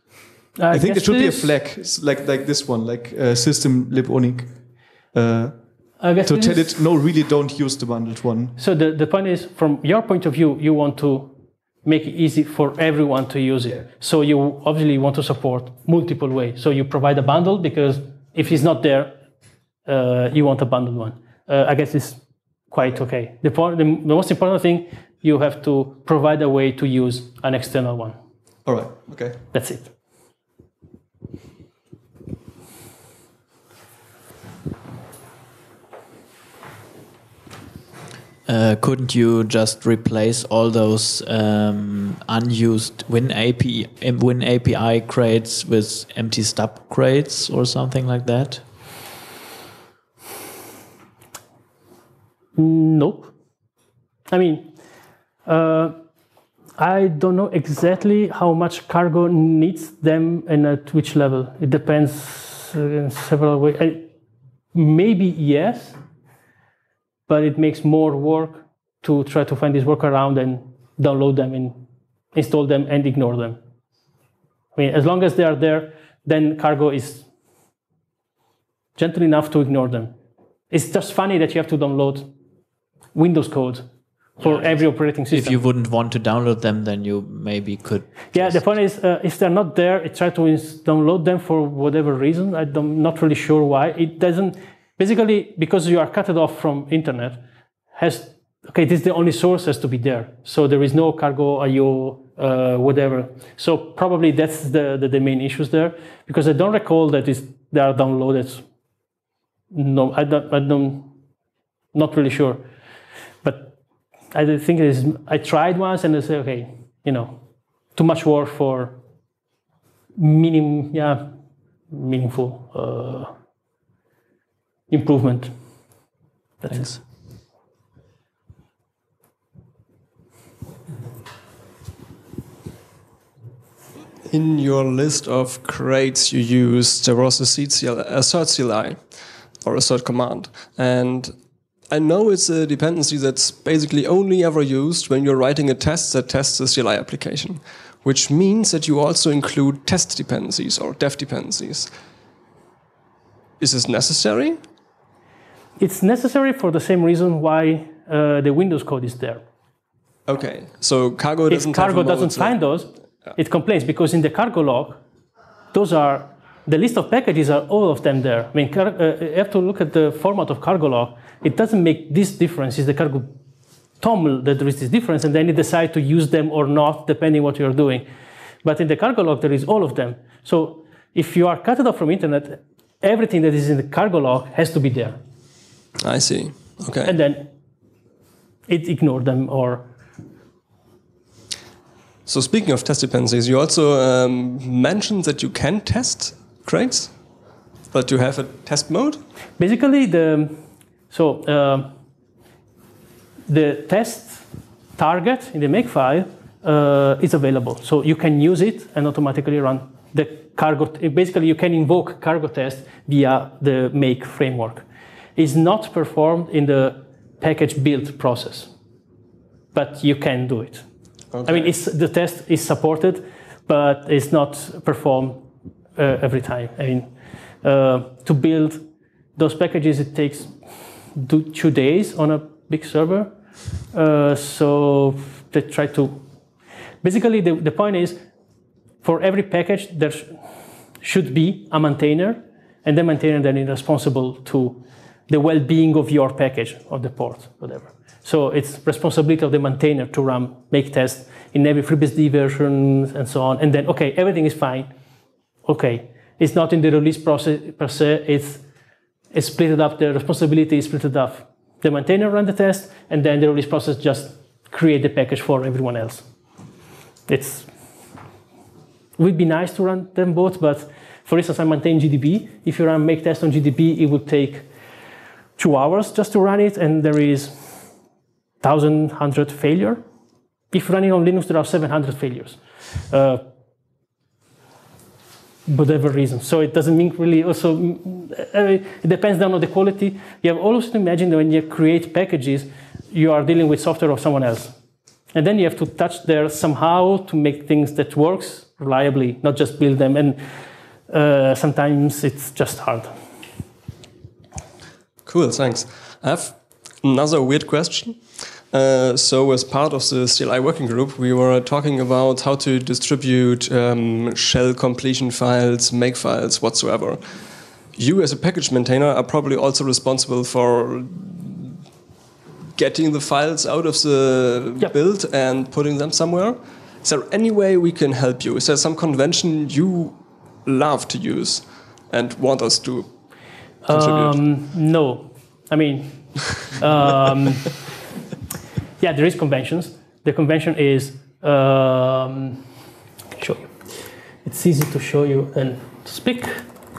I, I think it should be a flag, like like this one, like uh, system lib onig. Uh, to tell it, no, really don't use the bundled one. So the, the point is, from your point of view, you want to make it easy for everyone to use it. Yeah. So you obviously want to support multiple ways. So you provide a bundle because if it's not there, uh, you want a bundled one. Uh, I guess it's quite okay. The, the, the most important thing you have to provide a way to use an external one. All right, okay. That's it. Uh, couldn't you just replace all those um, unused Win API, Win API crates with empty stub crates or something like that? Nope. I mean, uh, I don't know exactly how much cargo needs them and at which level. It depends uh, in several ways. Maybe yes, but it makes more work to try to find this workaround and download them and install them and ignore them. I mean, as long as they are there, then cargo is gentle enough to ignore them. It's just funny that you have to download Windows code for yeah, every operating system. If you wouldn't want to download them, then you maybe could. Yeah, the point is, uh, if they're not there, I try to download them for whatever reason. I'm not really sure why. It doesn't. Basically, because you are cut off from internet, has okay. This is the only source has to be there. So there is no cargo IO, uh, whatever. So probably that's the, the, the main issues there. Because I don't recall that is they are downloaded. No, I don't. I don't. Not really sure. But I think it is, I tried once and I said, okay, you know, too much work for minim, yeah, meaningful uh, improvement. That's Thanks. It. In your list of crates, you used there was a uh, assert CLI or a assert command, and I know it's a dependency that's basically only ever used when you're writing a test that tests a CLI application, which means that you also include test dependencies or dev dependencies. Is this necessary? It's necessary for the same reason why uh, the Windows code is there. Okay, so cargo doesn't. If cargo doesn't find those, yeah. it complains because in the cargo log, those are the list of packages are all of them there. I mean, car- uh, you have to look at the format of cargo log. It doesn't make this difference. It's the cargo TOML that there is this difference, and then you decide to use them or not, depending what you're doing. But in the cargo log, there is all of them. So if you are cut off from internet, everything that is in the cargo log has to be there. I see. Okay. And then it ignored them or So speaking of test dependencies, you also um, mentioned that you can test crates, but you have a test mode. basically the so uh, the test target in the makefile uh, is available so you can use it and automatically run the cargo basically you can invoke cargo test via the make framework it's not performed in the package build process but you can do it. I mean it's the test is supported but it's not performed uh, every time. I mean uh, to build those packages it takes two days on a big server. Uh, so they try to basically the, the point is for every package there sh- should be a maintainer and the maintainer then is responsible to the well-being of your package or the port whatever. So it's responsibility of the maintainer to run make tests in every FreeBSD version and so on. And then okay everything is fine. Okay it's not in the release process per se. It's it's split up. The responsibility is split up. The maintainer run the test and then the release process just create the package for everyone else. It's would be nice to run them both but for instance i maintain gdb if you run make test on gdb it would take two hours just to run it and there is 1100 failure if running on linux there are 700 failures uh, whatever reason. So it doesn't mean really also, uh, it depends down on the quality. You have always to imagine that when you create packages, you are dealing with software of someone else. And then you have to touch there somehow to make things that works reliably, not just build them. And uh, sometimes it's just hard. Cool, thanks. I have another weird question. Uh, so, as part of the CLI working group, we were talking about how to distribute um, shell completion files, make files, whatsoever. You, as a package maintainer, are probably also responsible for getting the files out of the Yep. build and putting them somewhere. Is there any way we can help you? Is there some convention you love to use and want us to? Um, no, I mean, um, yeah, there is conventions. The convention is um, show you. It's easy to show you and speak,